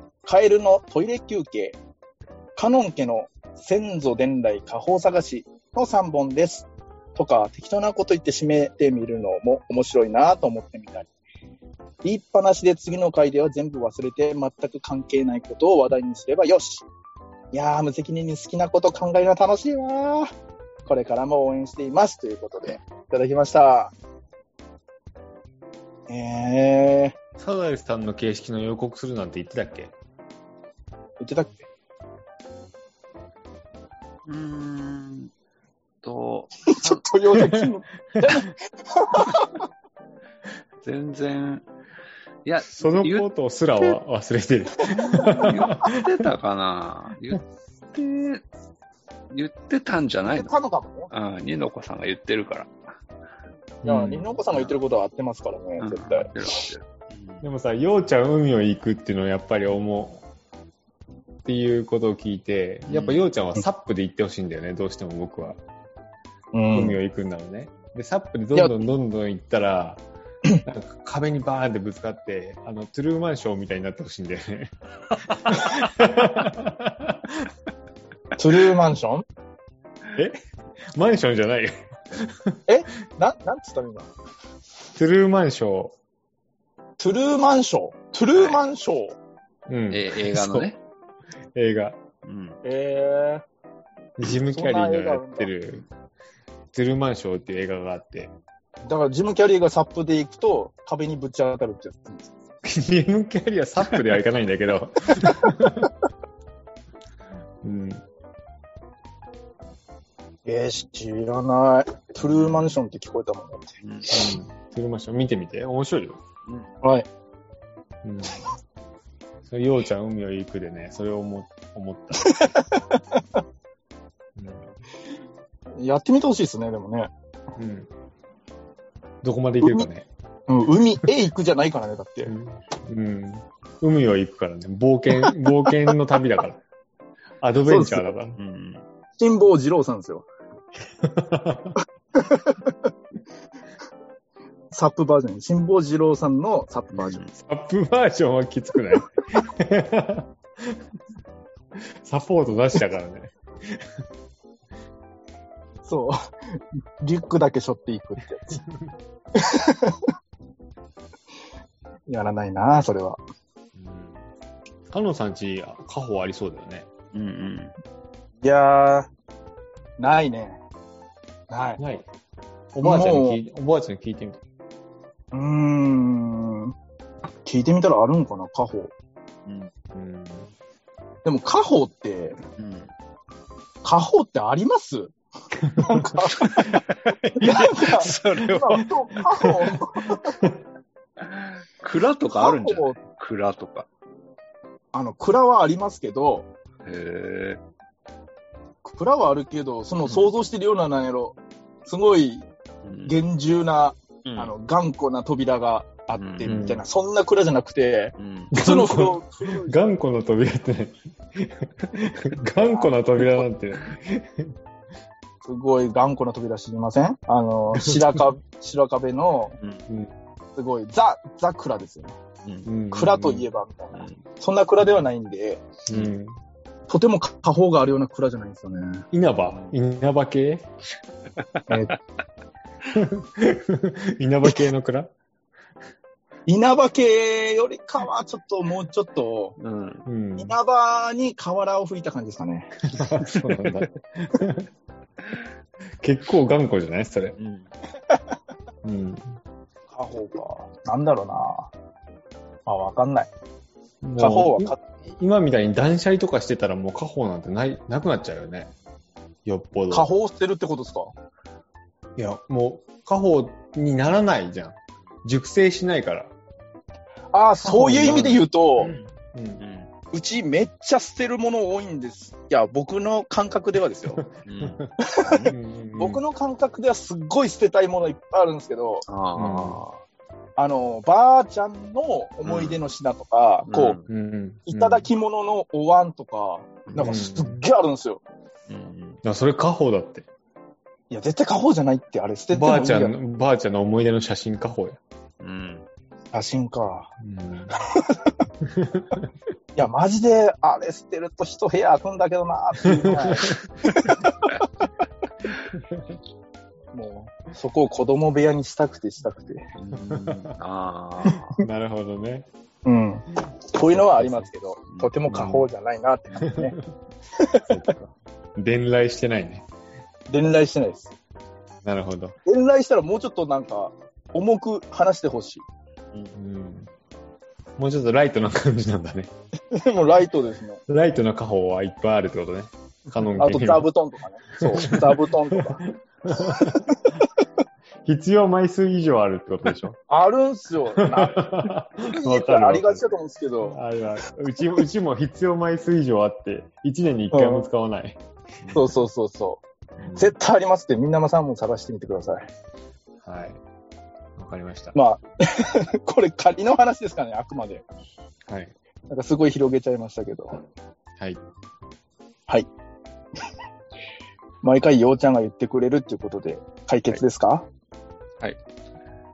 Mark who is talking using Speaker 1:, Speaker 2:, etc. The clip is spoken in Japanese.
Speaker 1: カエルのトイレ休憩。カノン家の先祖伝来家宝探しの3本です。とか、適当なこと言って締めてみるのも面白いなと思ってみたり。言いっぱなしで次の回では全部忘れて全く関係ないことを話題にすればよし。いやー、無責任に好きなこと考えるの楽しいわー。これからも応援しています。ということで、いただきました。えー、
Speaker 2: サザエさんの形式の予告するなんて言ってたっけ
Speaker 1: 言ってたっけ
Speaker 3: うーんと、
Speaker 1: ちょっと要的に。
Speaker 3: 全然、いや、
Speaker 2: そのことすらは忘れてる。
Speaker 3: 言ってたか な言って、言ってたんじゃな
Speaker 1: 言
Speaker 3: い
Speaker 1: っ
Speaker 3: の
Speaker 1: たのかもね。
Speaker 3: うん、ニノコさんが言ってるから。
Speaker 1: いや、
Speaker 2: うん
Speaker 1: りんのこさんが言ってることは合ってますからね
Speaker 3: う、ん
Speaker 1: 絶対。
Speaker 3: 言ってる言ってる
Speaker 2: でもさ、ようちゃん海を行くっていうのはやっぱり思う。っていうことを聞いて、やっぱようちゃんはサップで行ってほしいんだよね、どうしても僕は。
Speaker 1: う
Speaker 2: 海を行くんだろうね。で、サップでどんどんどんどん行ったら、なんか壁にバーンってぶつかって、あの、トゥルーマンショーみたいになってほしいんだよね。
Speaker 1: トゥルーマンション
Speaker 2: マンションじゃないよ。
Speaker 1: な、なんつったの今。
Speaker 2: トゥルーマンショ
Speaker 1: トゥルーマンション。トゥルーマンション。
Speaker 2: ー。うん。
Speaker 3: え映画のね。
Speaker 2: 映画。
Speaker 3: うん。
Speaker 1: え
Speaker 2: ジム・キャリーのやってる、トゥルーマンショーっていう映画があって、
Speaker 1: ー、だからジム・キャリーがサップで行くと壁にぶち当たるってやつ。
Speaker 2: ジム・キャリーはサップではいかないんだけど、うん、
Speaker 1: えー、知らない。トゥルーマンションって聞こえたもんだって。
Speaker 3: うん
Speaker 2: トゥルーマンショー見てみて、面白いよ。
Speaker 1: はい。
Speaker 2: うん。それ、ようちゃん海を行くでね、それを思思った。
Speaker 1: やってみてほしいですね、でもね。
Speaker 2: うん。うんどこまで行けるかね。
Speaker 1: うん、海へ行くじゃないからね、だって
Speaker 2: う。ん。うん海を行くからね、冒険、冒険の旅だから。アドベンチャーだから。
Speaker 3: うん。
Speaker 1: 辛坊二郎さんです よ。サップバージョン。辛坊二郎さんのサップバージョンです。
Speaker 2: サップバージョンはきつく ないサポートなしだからね。
Speaker 1: そう。 リュックだけ背負っていくってやつ。 やらないなそれは。
Speaker 2: カノンさんち、カホありそうだよね。
Speaker 3: うんうん。
Speaker 1: いやー、ないね。ない。
Speaker 2: ない。おばあちゃんに聞いて、おばあちゃんに聞いてみた。
Speaker 1: うーん。聞いてみたらあるんかな、家宝。
Speaker 3: うん
Speaker 2: うん。
Speaker 1: でも家宝って、
Speaker 3: うん。
Speaker 1: 家宝ってあります な んか、なんか、
Speaker 3: それ
Speaker 1: 今、
Speaker 3: は、
Speaker 1: ふと家宝、
Speaker 3: 蔵とかあるんじゃない蔵とか。
Speaker 1: あの、蔵はありますけど、
Speaker 3: へえ。
Speaker 1: 蔵はあるけど、その想像してるようななんやろ、すごい
Speaker 3: うん
Speaker 1: 厳重な、
Speaker 3: うん
Speaker 1: あの、頑固な扉があって、
Speaker 3: うん
Speaker 1: みたいな、そんな蔵じゃなくて、
Speaker 3: うん。
Speaker 1: 普通の蔵、
Speaker 2: 頑固な扉ってね。頑固な扉なんて。
Speaker 1: すごい頑固な扉知りませんあの、白 壁、白壁の、
Speaker 3: うん
Speaker 1: すごい、ザ、ザ蔵ですよね。
Speaker 3: うん
Speaker 2: うん
Speaker 1: 蔵といえばみたいな。
Speaker 3: う
Speaker 1: そんな蔵ではないんで、
Speaker 2: うんうん
Speaker 1: とても家宝があるような蔵じゃないんですよね。
Speaker 2: 稲葉稲葉系
Speaker 1: えー
Speaker 2: 稲葉系の蔵
Speaker 1: 稲葉系よりかは、ちょっともうちょっと、
Speaker 3: ん。うん。
Speaker 2: うん。
Speaker 1: 稲葉に瓦を吹いた感じですかね。
Speaker 2: そうな んだ。結構頑固じゃないそれ。
Speaker 3: うん。
Speaker 2: うん。
Speaker 1: 家宝か。なんだろうな。あ、わかんない。家宝は買っ
Speaker 2: 今みたいに断捨離とかしてたらもう家宝なんてない、なくなっちゃうよね。よっぽど。
Speaker 1: 家宝を捨てるってことですか
Speaker 2: いや、もう家宝にならないじゃん。熟成しないから。
Speaker 1: ああ、そういう意味で言うと、
Speaker 2: う。
Speaker 3: うんん。
Speaker 1: うちめっちゃ捨てるもの多いんです。いや、僕の感覚ではですよ。
Speaker 3: うん。
Speaker 1: 僕の感覚ではすっごい捨てたいものいっぱいあるんですけど、
Speaker 3: あ
Speaker 1: あの、ばあちゃんの思い出の品とか、
Speaker 3: あ。
Speaker 1: こう、
Speaker 2: うん。
Speaker 1: いただき物のお椀とか、
Speaker 3: うん
Speaker 1: なんかすっげえあるんですよ。
Speaker 3: うん。うん。
Speaker 2: いや、それ家宝だって。
Speaker 1: いや、絶対買おうじゃないって、あれ捨てても
Speaker 2: ば
Speaker 1: い
Speaker 2: あ
Speaker 1: い
Speaker 2: ち
Speaker 1: や
Speaker 2: ゃんの、ばあちゃんの思い出の写真家宝や。
Speaker 3: うん。
Speaker 1: 写真か。
Speaker 2: うん。
Speaker 1: いや、マジで、あれ捨てると一部屋空くんだけどなーっていうぐらいもう、そこを子供部屋にしたくてしたくて。
Speaker 3: あ
Speaker 2: なるほどね。
Speaker 1: うん。こういうのはありますけど、とても家宝じゃないなって感じね。
Speaker 3: あ。
Speaker 2: そうか伝来してないね。
Speaker 1: 伝来してないです。
Speaker 2: なるほど。
Speaker 1: 伝来したらもうちょっとなんか、重く話してほし
Speaker 2: うん。もうちょっとライトな感じなんだね。
Speaker 1: い。 もうライトですね。
Speaker 2: ライトな家宝はいっぱいあるってことね。カノン
Speaker 1: あと
Speaker 2: 系
Speaker 1: 座布団とかね。そう、座布団とか。
Speaker 2: 必要枚数以上あるってことでしょ。
Speaker 1: あるんすよ。な
Speaker 2: わ
Speaker 1: ありがちだと思うんですけど、
Speaker 2: あるあるうちも、うちも必要枚数以上あって、1年に1回も使わない。
Speaker 1: そうそうそうそう。絶対ありますって、みんなもさんも探してみてください。
Speaker 2: はい。わかりました。
Speaker 1: まあ、 これ仮の話ですからね、あくまで。
Speaker 2: はい。
Speaker 1: なんかすごい広げちゃいましたけど。
Speaker 2: はい。
Speaker 1: 毎回、ようちゃんが言ってくれるっていうことで、解決ですか、
Speaker 3: 解